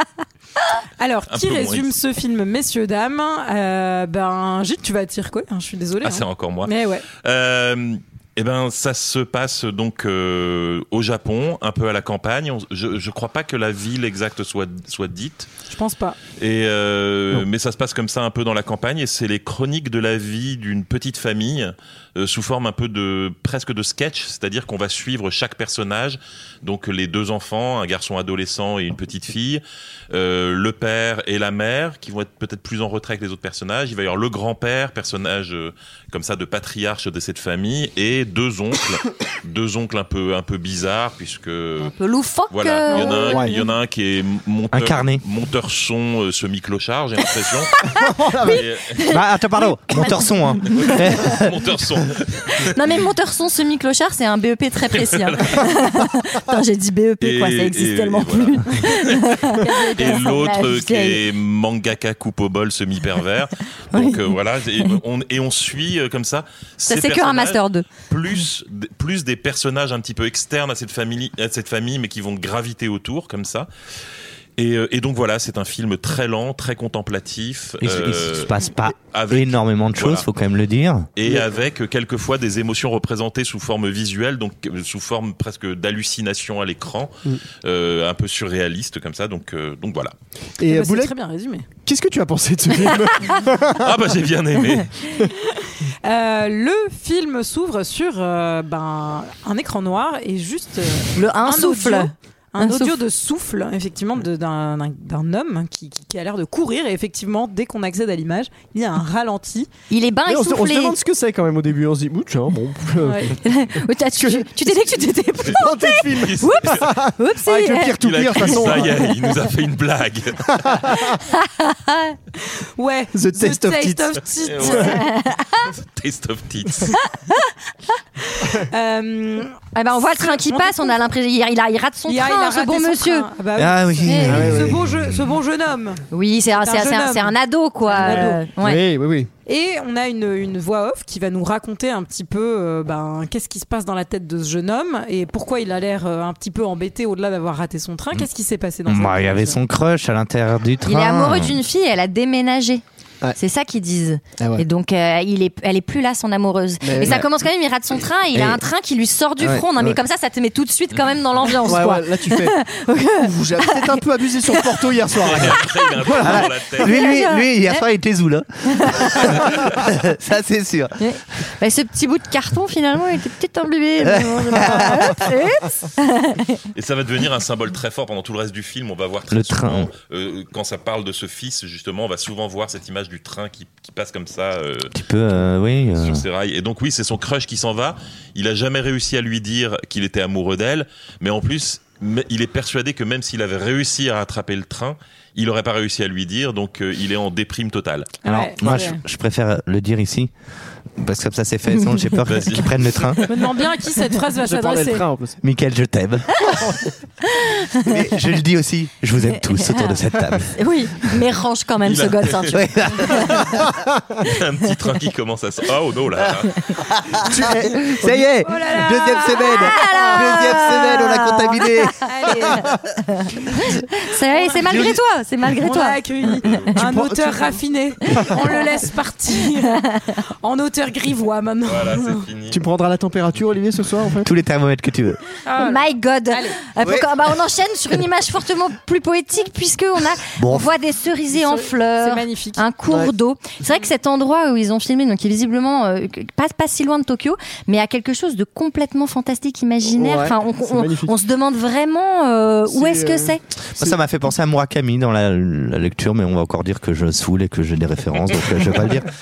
Alors, Un qui peu moins résume ici. ce film, messieurs, dames Euh, Ben, Gilles, tu vas tirer quoi Je suis désolée. Ah, hein. c'est encore moi. Mais ouais. Euh, eh ben, ça se passe donc euh, au Japon, un peu à la campagne. On- je, je crois pas que la ville exacte soit, soit dite. Je pense pas. Et euh, mais ça se passe comme ça un peu dans la campagne et c'est les chroniques de la vie d'une petite famille euh, sous forme un peu de presque de sketch, c'est-à-dire qu'on va suivre chaque personnage, donc les deux enfants, un garçon adolescent et une petite fille, euh, le père et la mère qui vont être peut-être plus en retrait que les autres personnages. Il va y avoir le grand-père, personnage euh, comme ça de patriarche de cette famille et deux oncles, deux oncles un peu un peu bizarres puisque Un peu loufoque. voilà, il y en a euh, un, Ouais. il y en a un qui est monteur, Incarné. monteur son euh, semi-clochard, j'ai l'impression. Et- euh, Bah, attends, pardon, monteur son. Hein. monteur son. Non mais monteur son semi-clochard, c'est un BEP très précis. hein. Putain, J'ai dit BEP quoi, Et- ça existe et- tellement et voilà. plus. Et Personne l'a l'autre qui vieille. est mangaka coupe au bol semi-pervers. Donc euh, voilà, et on, et on suit euh, comme ça. Ça ces c'est que un personnages, master 2. Plus, d- plus des personnages un petit peu externes à cette famille, à cette famille mais qui vont graviter autour comme ça. Et, euh, et donc voilà, c'est un film très lent, très contemplatif. Il, se- il euh, se passe pas avec, énormément de choses, voilà. faut quand même le dire. et avec euh, quelquefois des émotions représentées sous forme visuelle, donc euh, sous forme presque d'hallucination à l'écran, euh, un peu surréaliste comme ça. Donc, euh, donc voilà. Et Bah, euh, c'est Boulet, très bien résumé. qu'est-ce que tu as pensé de ce film Ah bah j'ai bien aimé. Euh, le film s'ouvre sur euh, ben, un écran noir et juste euh, Le un, un souffle. audio- un, Un audio souffle. de souffle, effectivement, de- d'un d'un- d'un homme qui, qui- qui a l'air de courir. Et effectivement, dès qu'on accède à l'image, il y a un ralenti. Il est bain Mais et on, se, on se soufflé. demande ce que c'est quand même au début. On se dit, ouh, tiens, bon. Ouais. Ouais, t'as- tu tu t'es dit que tu t'étais pris. Oh, t'es film Oups, Avec le pire tout Il a pire, de toute cru, façon. hein. ça y est, il nous a fait une blague. Ouais, The Taste of Teeth. Teeth. Taste of tits. Euh, Eh ben, on voit le train qui passe, on a l'impression il, a- il a- il rate son il a- il train, a ce raté bon son monsieur. train. Ah bah oui. Ah oui. Eh, ah oui, Ce oui. bon, jeu- ce bon jeune homme. Oui, c'est un, C'est un c'est un- c'est un- jeune homme. c'est un ado quoi. Un Euh, ouais. Oui, oui, oui. Et on a une, une voix off qui va nous raconter un petit peu euh, ben, qu'est-ce qui se passe dans la tête de ce jeune homme et pourquoi il a l'air euh, un petit peu embêté au-delà d'avoir raté son train. Qu'est-ce qui s'est passé dans sa Bah, il y tête, avait ce- son crush à l'intérieur du train. Il est amoureux d'une fille, elle a déménagé. Ouais. C'est ça qu'ils disent. Ah ouais. Et donc, euh, il est, elle est plus là, son amoureuse. Mais- et ça mais- commence quand même, il rate son train, et il Et- a un train qui lui sort du Ouais, front. Non, mais ouais. comme ça, ça te met tout de suite quand même dans l'ambiance. Ouais, quoi. ouais, là tu fais. Ouh, J'ai peut-être un peu abusé sur Porto hier soir. là. Et après, il a un peu dans la tête. Lui, lui, lui, hier soir, il était zoula. ça, c'est sûr. Ouais. Bah, ce petit bout de carton, finalement, il était peut-être enlevé. Mais bon, c'est pas grave. Et ça va devenir un symbole très fort pendant tout le reste du film. On va voir très Le souvent, train. euh, quand ça parle de ce fils, justement, on va souvent voir cette image du train qui, qui passe comme ça euh, Tu peux, euh, oui. euh, sur ses rails. Et donc oui, c'est son crush qui s'en va. Il a jamais réussi à lui dire qu'il était amoureux d'elle, mais en plus, m- il est persuadé que même s'il avait réussi à rattraper le train, il n'aurait pas réussi à lui dire. Donc euh, il est en déprime totale. Alors, Ouais, moi, c'est je, vrai. je préfère le dire ici. Parce que comme ça, c'est fait. Sinon, j'ai peur Vas-y. qu'ils prennent le train. Je me demande bien à qui cette phrase va Je parlais le s'adresser. train en plus. Michael, je t'aime. Mais je le dis aussi, je vous aime tous autour de cette table. oui, mais range quand même Il ce a- gosse. hein, tu vois. Ouais. un petit train qui commence à se... Oh non là Tu- eh, Ça y est, Oh deuxième semaine. Ah Deuxième semaine, on l'a contaminé. Allez, C'est c'est malgré toi, c'est malgré on a toi. accueilli un auteur raffiné. On le laisse partir en auteur grivois maintenant. Voilà, c'est fini. Tu me prendras la température, Olivier, ce soir en fait Tous les thermomètres que tu veux. Ah, Oh My God. Euh, Ouais. pourquoi- bah, on enchaîne sur une image fortement plus poétique puisque on a Bon. on voit des cerisiers en Euh, C'est fleurs. magnifique. Un cours Ouais. d'eau. C'est vrai que cet endroit où ils ont filmé, donc qui est visiblement euh, pas, pas si loin de Tokyo, mais à quelque chose de complètement fantastique, imaginaire. Ouais, enfin, on, c'est on- magnifique. on se demande vraiment euh, où C'est, est-ce euh, que c'est. Moi, ça m'a fait penser à Murakami dans la, la lecture, mais on va encore dire que je saoule et que j'ai des références, donc euh, je vais pas le dire.